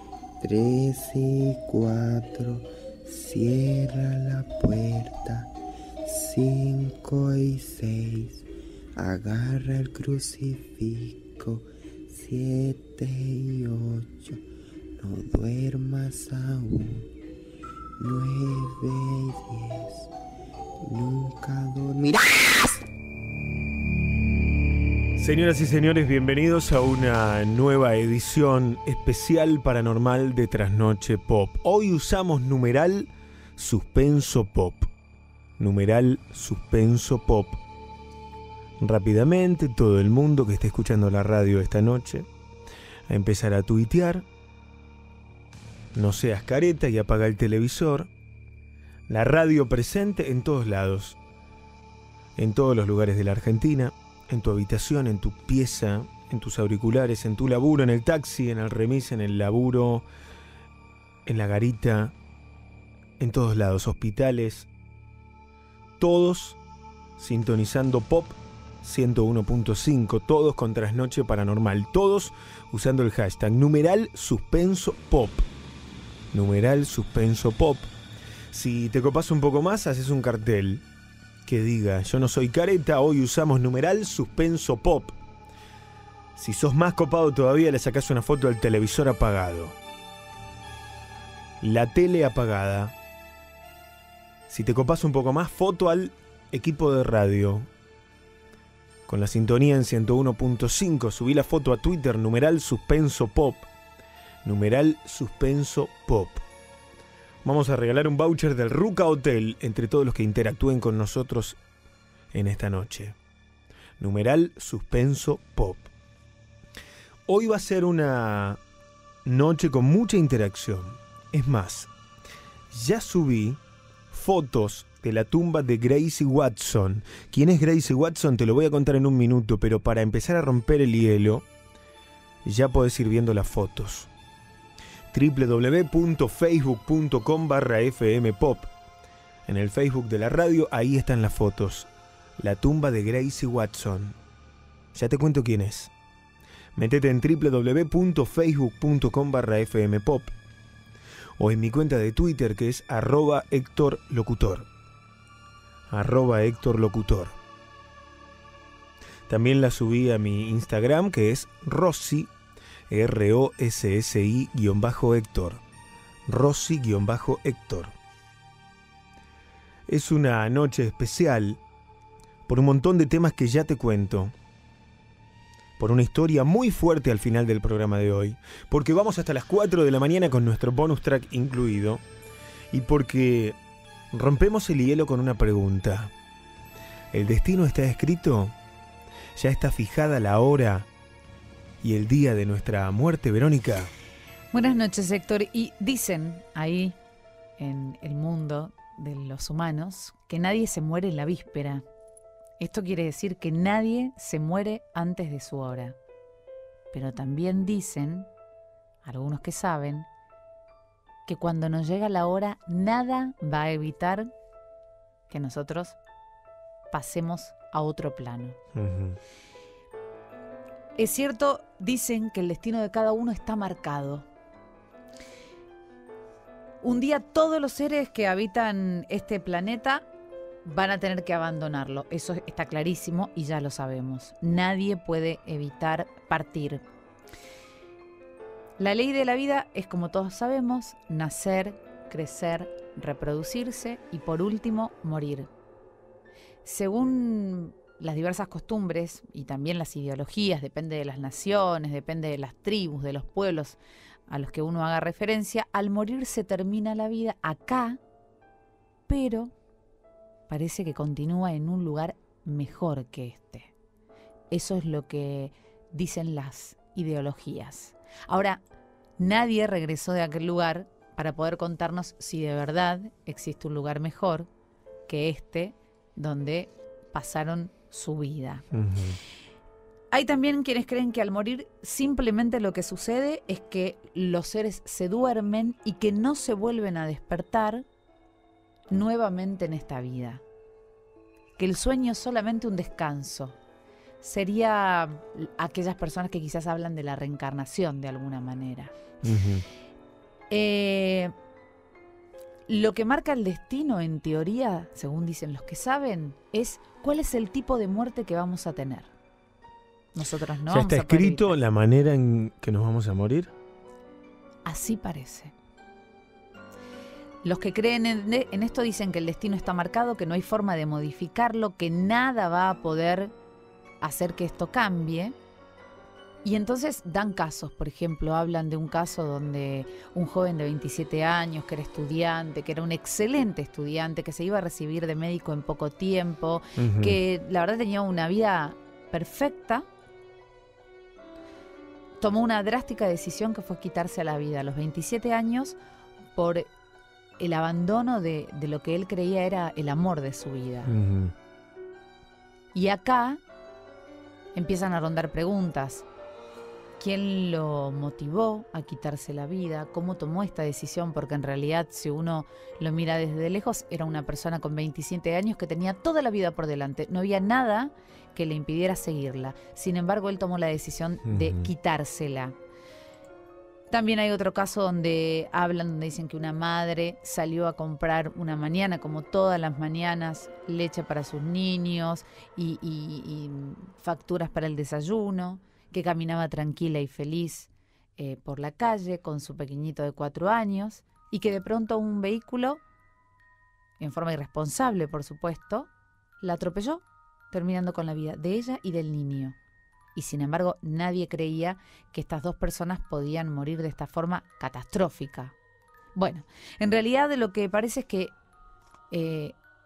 Tres y cuatro, cierra la puerta. Cinco y seis, agarra el crucifijo. Siete y ocho, no duermas aún. Nueve y diez, nunca dormirás. Señoras y señores, bienvenidos a una nueva edición especial paranormal de Trasnoche Pop. Hoy usamos numeral suspenso pop. Numeral suspenso pop. Rápidamente, todo el mundo que esté escuchando la radio esta noche, a empezar a tuitear. No seas careta y apaga el televisor. La radio presente en todos lados. En todos los lugares de la Argentina en tu habitación, en tu pieza, en tus auriculares, en tu laburo, en el taxi, en el remis, en el laburo, en la garita, en todos lados, hospitales, todos sintonizando pop 101.5, todos con Trasnoche Paranormal, todos usando el hashtag numeral suspenso pop. Numeral suspenso pop. Si te copas un poco más, haces un cartel que diga, yo no soy careta, hoy usamos numeral suspenso pop. Si sos más copado todavía, le sacás una foto del televisor apagado. La tele apagada. Si te copas un poco más, foto al equipo de radio. Con la sintonía en 101.5, subí la foto a Twitter, numeral suspenso pop. Numeral suspenso pop. Vamos a regalar un voucher del Ruca Hotel entre todos los que interactúen con nosotros en esta noche. Numeral suspenso pop. Hoy va a ser una noche con mucha interacción. Es más, ya subí fotos de la tumba de Gracie Watson. ¿Quién es Gracie Watson? Te lo voy a contar en un minuto, pero para empezar a romper el hielo, ya podés ir viendo las fotos www.facebook.com barra fmpop. En el Facebook de la radio, ahí están las fotos. La tumba de Gracie Watson. Ya te cuento quién es. Métete en www.facebook.com barra fmpop. O en mi cuenta de Twitter que es arroba Héctor Locutor. Arroba Locutor. También la subí a mi Instagram que es Rossi R-O-S-S-I-Héctor. Rossi-Héctor. Es una noche especial por un montón de temas que ya te cuento. Por una historia muy fuerte al final del programa de hoy. Porque vamos hasta las 4 de la mañana con nuestro bonus track incluido. Y porque rompemos el hielo con una pregunta. ¿El destino está escrito? ¿Ya está fijada la hora y el día de nuestra muerte, Verónica. Buenas noches, Héctor. Y dicen ahí en el mundo de los humanos que nadie se muere en la víspera. Esto quiere decir que nadie se muere antes de su hora. Pero también dicen, algunos que saben, que cuando nos llega la hora, nada va a evitar que nosotros pasemos a otro plano. Es cierto, dicen que el destino de cada uno está marcado. Un día todos los seres que habitan este planeta van a tener que abandonarlo. Eso está clarísimo y ya lo sabemos. Nadie puede evitar partir. La ley de la vida es, como todos sabemos, nacer, crecer, reproducirse y por último morir. Según las diversas costumbres y también las ideologías, depende de las naciones, depende de las tribus, de los pueblos a los que uno haga referencia, al morir se termina la vida acá, pero parece que continúa en un lugar mejor que este. Eso es lo que dicen las ideologías. Ahora, nadie regresó de aquel lugar para poder contarnos si de verdad existe un lugar mejor que este donde pasaron su vida. Hay también quienes creen que al morir simplemente lo que sucede es que los seres se duermen y que no se vuelven a despertar nuevamente en esta vida. Que el sueño es solamente un descanso. Sería aquellas personas que quizás hablan de la reencarnación de alguna manera. Eh, lo que marca el destino, en teoría, según dicen los que saben, es cuál es el tipo de muerte que vamos a tener. Nosotros no. ¿Ya está escrito la manera en que nos vamos a morir? Así parece. Los que creen en, en esto dicen que el destino está marcado, que no hay forma de modificarlo, que nada va a poder hacer que esto cambie. Y entonces dan casos, por ejemplo, hablan de un caso donde un joven de 27 años, que era estudiante, que era un excelente estudiante, que se iba a recibir de médico en poco tiempo, que la verdad tenía una vida perfecta, tomó una drástica decisión que fue quitarse la vida a los 27 años por el abandono de, de lo que él creía era el amor de su vida. Y acá empiezan a rondar preguntas. ¿Quién lo motivó a quitarse la vida? ¿Cómo tomó esta decisión? Porque en realidad, si uno lo mira desde lejos, era una persona con 27 años que tenía toda la vida por delante. No había nada que le impidiera seguirla. Sin embargo, él tomó la decisión de quitársela. También hay otro caso donde hablan, donde dicen que una madre salió a comprar una mañana, como todas las mañanas, leche para sus niños y, y- y facturas para el desayuno, que caminaba tranquila y feliz eh, por la calle con su pequeñito de cuatro años y que de pronto un vehículo, en forma irresponsable por supuesto, la atropelló, terminando con la vida de ella y del niño y sin embargo nadie creía que estas dos personas podían morir de esta forma catastrófica. Bueno, en realidad lo que parece es que eh,